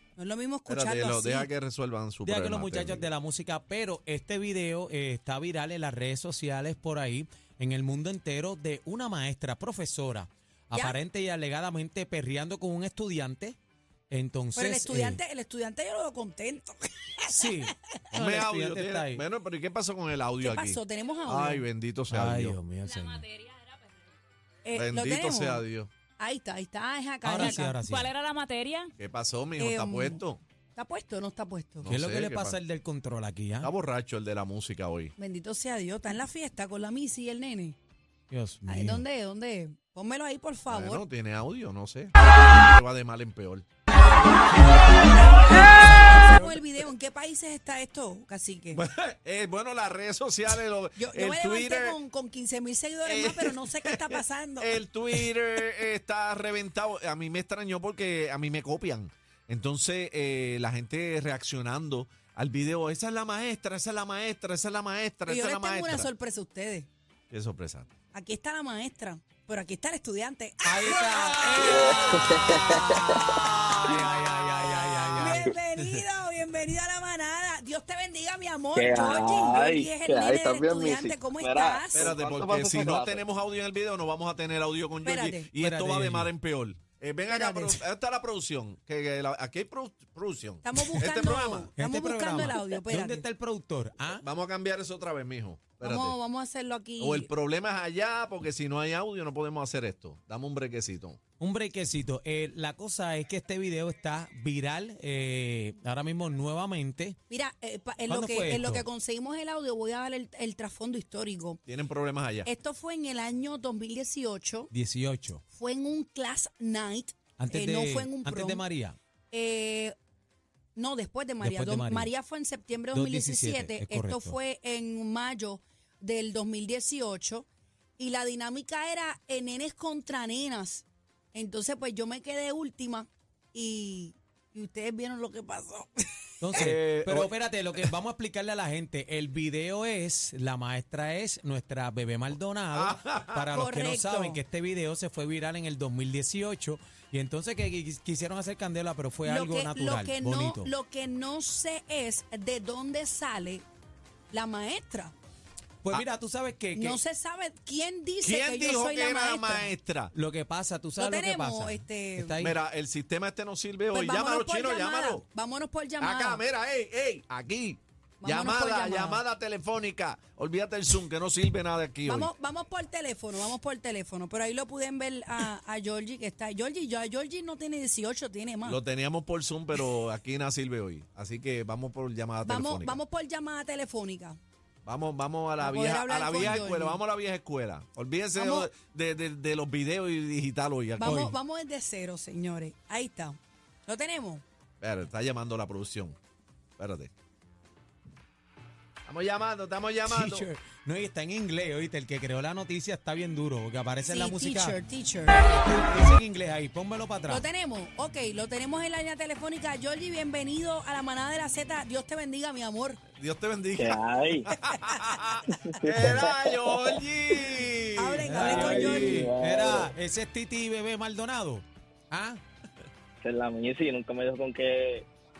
No es lo mismo escucharlo Espérate, lo- así. deja que resuelvan su Deja que problema los muchachos técnico. de la música, pero este video eh, está viral en las redes sociales por ahí, en el mundo entero, de una maestra, profesora, Ya. aparente y alegadamente perreando con un estudiante. Entonces. Pero el eh, estudiante, el estudiante yo lo veo contento. sí. No, Ponme el audio. estudiante tiene- está ahí. Bueno, pero ¿y qué pasó con el ¿Qué audio aquí? pasó? Tenemos audio. Ay, bendito sea Ay, Dios. Dios mío, señor. Eh, ¿lo Bendito tenemos? sea Dios. Ahí está, ahí está. Es acá, Ahora es sí, acá. ahora sí. ¿Cuál era la materia? ¿Qué pasó, mijo? Eh, ¿Está um, puesto? ¿Está puesto o no está puesto? No. ¿Qué es lo sé, que le ¿qué pasa pasa? al del control aquí? ah? Está borracho el de la música hoy. Bendito sea Dios. Está en la fiesta con la Missy y el nene. Dios mío. Ay, ¿Dónde es? ¿Dónde es? Pónmelo ahí, por favor. Bueno, tiene audio, no sé. Va de mal en peor. Con el video, ¿en qué países está esto, cacique? Eh, bueno, las redes sociales, lo- yo yo el me levanté Twitter, con, con 15 mil seguidores más, Eh. pero no sé qué está pasando. el Twitter está reventado. A mí me extrañó porque a mí me copian. Entonces, eh, la gente reaccionando al video, esa es la maestra, esa es la maestra, esa es la maestra, Y yo esa es les la tengo una maestra. sorpresa a ustedes. Qué sorpresa. Aquí está la maestra, pero aquí está el estudiante. ¡Ah! Ahí está. Ay, ay, ay, ay, ay, ay, ay. Bienvenido, bienvenido a la manada. Dios te bendiga, mi amor. ¿Qué hay? Georgie, Georgie es el ¿Qué hay? nene del ¿Estás bien, estudiante. Missy? ¿Cómo Espera, estás? espera. Espérate, ¿Cuánto porque pasó si ese no rato? tenemos audio en el video, no vamos a tener audio con Georgie. Espérate. Y esto va Espérate, de mal Georgie. en peor. Eh, ven acá, Espérate. pro- ahí está la producción. Que, que la- aquí hay pro- producción. Estamos Este buscando, programa. Este estamos buscando el programa, audio. ¿Dónde Espérate. está el productor? ¿Ah? Vamos a cambiar eso otra vez, mijo. Espérate. Vamos, vamos a hacerlo aquí. O el problema es allá, porque si no hay audio no podemos hacer esto. Dame un brequecito. Un brequecito. Eh, la cosa es que este video está viral eh, ahora mismo nuevamente. Mira, eh, pa- en, lo ¿Cuándo fue que, en lo esto? que conseguimos el audio, voy a dar el, el trasfondo histórico. Tienen problemas allá. Esto fue en el año 2018. 18. Fue en un class night. Antes, eh, de, no fue en un antes prom. de María. Eh, no, después de María. Después de Dos- María. fue en septiembre de Dos 2017. diecisiete, es Esto correcto. fue en mayo del 2018. Y la dinámica era eh, nenes contra nenas. Entonces, pues yo me quedé última y, y ustedes vieron lo que pasó. Entonces, Eh, pero hoy- espérate, lo que vamos a explicarle a la gente, el video es, la maestra es nuestra bebé Maldonado. para los que no correcto. saben que este video se fue viral en el 2018 y entonces que qui- quisieron hacer candela, pero fue algo lo natural, que bonito. No, lo que no sé es de dónde sale la maestra. Ah. pues mira, tú sabes que, que No se sabe quién dice ¿Quién que yo dijo soy que era la la maestra. maestra? lo que pasa, tú sabes lo, tenemos, que pasa. este- Está ahí. Mira, el sistema este no sirve Pues hoy. vámonos llámalo, por chino, llamada, llámalo. Vámonos por llamada. Acá, mira, ey, ey, aquí. Vámonos Llamada, por llamada, llamada. telefónica. Olvídate el Zoom, que no sirve nada aquí Vamos, hoy. vamos por teléfono, vamos por teléfono. Pero ahí lo pueden ver a, a Georgie que está. Georgie, ya Georgie no tiene 18, tiene más. Lo teníamos por Zoom, pero aquí nada sirve hoy. Así que vamos por llamada Vamos, telefónica. vamos por llamada telefónica. Vamos, vamos a la A poder vieja, a hablar la con vieja Jordi. escuela, vamos a la vieja escuela. Olvídense Vamos. de, de- de los videos y digital hoy. aquí. Vamos, Hoy. vamos desde cero, señores. Ahí está. Lo tenemos. Espera, está llamando la producción. Espérate. Estamos llamando, estamos llamando. Teacher. No, y está en inglés, oíste, el que creó la noticia está bien duro, porque aparece en la Sí, música. teacher, teacher. Dice en inglés ahí, pónmelo para Lo atrás. tenemos, ok, lo tenemos en la línea telefónica. Georgie, bienvenido a la manada de la Z. Dios te bendiga, mi amor. Dios te ¿Qué bendiga. hay? ¡Era Georgie! Hablen, hablen con Ay, Georgie. Era, ese es Titi Bebé Maldonado. ¿Ah? Se la mía, sí, nunca me dijo con qué